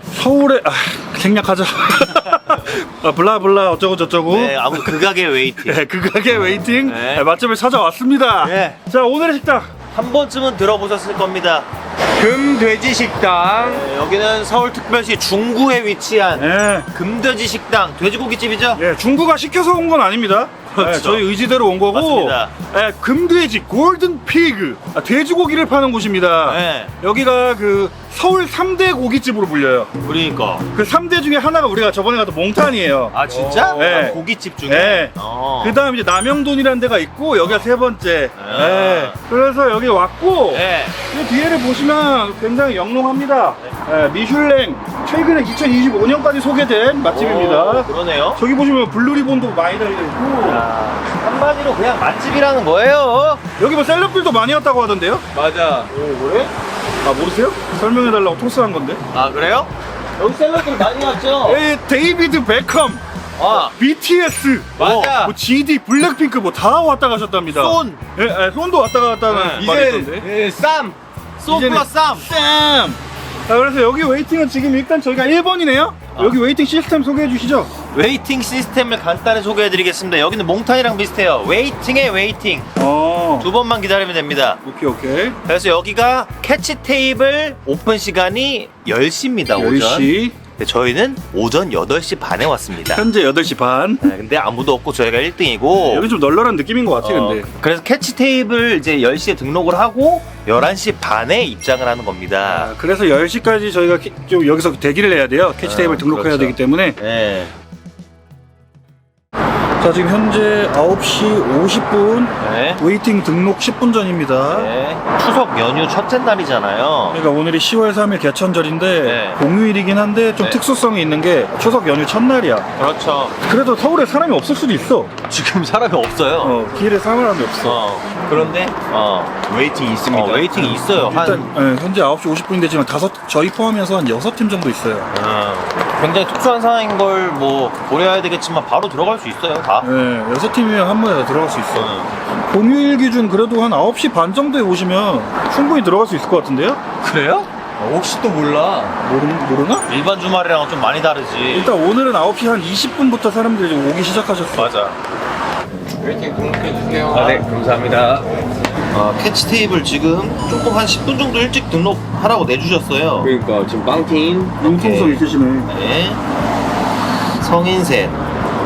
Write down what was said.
서울에 아, 생략하자. 아, 블라블라 어쩌고 저쩌고. 네, 아무 극악의 웨이팅. 네, 그 가게 웨이팅 네. 네, 맛집을 찾아왔습니다. 네. 자 오늘의 식당 한 번쯤은 들어보셨을 겁니다. 금돼지 식당 네, 여기는 서울특별시 중구에 위치한 네. 금돼지 식당 돼지고기집이죠? 예, 중구가 시켜서 온 건 아닙니다. 그렇죠. 네, 저희 의지대로 온 거고 맞습니다. 예, 금돼지 골든 피그 아, 돼지고기를 파는 곳입니다. 네. 여기가 그 서울 3대 고깃집으로 불려요. 그러니까. 그 3대 중에 하나가 우리가 저번에 갔던 몽탄이에요. 아 진짜? 네. 아, 고깃집 중에. 네. 어. 그 다음 이제 남영돈이라는 데가 있고 여기가 세 번째. 아. 네. 그래서 여기 왔고 네. 이 뒤에를 보시면 굉장히 영롱합니다. 네, 미슐랭 최근에 2025년까지 소개된 맛집입니다. 오, 그러네요. 저기 보시면 블루리본도 많이 달려 있고 아, 한마디로 그냥 맛집이라는 거예요. 여기 뭐 셀럽들도 많이 왔다고 하던데요? 맞아 오 그래? 아 모르세요? 설명해 달라고 토스한 건데. 아 그래요? 여기 샐러드들 많이 왔죠? 에 데이비드 베컴, 아 BTS, 맞아. 뭐 GD, 블랙핑크 뭐 다 왔다 가셨답니다. 손. 예, 예, 손도 왔다 갔다는 네. 말이 이제 있던데. 예, 쌈소 이제는- 플러스 쌈. 쌈. 자, 그래서 여기 웨이팅은 지금 일단 저희가 1번이네요. 아. 여기 웨이팅 시스템 소개해 주시죠. 웨이팅 시스템을 간단히 소개해 드리겠습니다. 여기는 몽탄이랑 비슷해요. 웨이팅에 웨이팅. 어. 두 번만 기다리면 됩니다. 오케이 오케이. 그래서 여기가 캐치 테이블 오픈 시간이 10시입니다. 오전. 10시. 근데 저희는 오전 8시 반에 왔습니다. 현재 8시 반. 네, 근데 아무도 없고 저희가 1등이고 여기 좀 널널한 느낌인 것 같아 근데. 그래서 캐치 테이블 이제 10시에 등록을 하고 11시 반에 입장을 하는 겁니다. 아, 그래서 10시까지 저희가 키- 좀 여기서 대기를 해야 돼요. 캐치 아, 테이블 등록해야 그렇죠. 되기 때문에. 네. 자, 지금 현재 9시 50분. 네. 웨이팅 등록 10분 전입니다. 네. 추석 연휴 첫째 날이잖아요. 그러니까 오늘이 10월 3일 개천절인데 네. 공휴일이긴 한데 좀 네. 특수성이 있는 게 추석 연휴 첫날이야. 그렇죠. 그래도 서울에 사람이 없을 수도 있어. 지금 사람이 없어요. 어, 길에 사람이 없어. 어. 그런데 어, 웨이팅이 있습니다 어, 웨이팅이 있어요. 한 일단 예, 현재 9시 50분인데 지금 다섯 저희 포함해서 한 6팀 정도 있어요. 어, 굉장히 특수한 상황인 걸 뭐 고려해야 되겠지만 바로 들어갈 수 있어요. 다. 예, 6팀이면 한 번에 다 들어갈 수 있어. 어. 공휴일 기준 그래도 한 9시 반 정도에 오시면 충분히 들어갈 수 있을 것 같은데요? 그래요? 어, 혹시 또 몰라 모르, 모르나? 일반 주말이랑은 좀 많이 다르지. 일단 오늘은 9시 한 20분부터 사람들이 좀 오기 시작하셨어. 맞아. 웨이팅 등록해주세요 아 네 감사합니다 어, 캐치 테이블 지금 조금 한 10분 정도 일찍 등록하라고 내주셨어요. 그러니까 지금 빵팀 융통성 있으시네. 네. 성인 셋.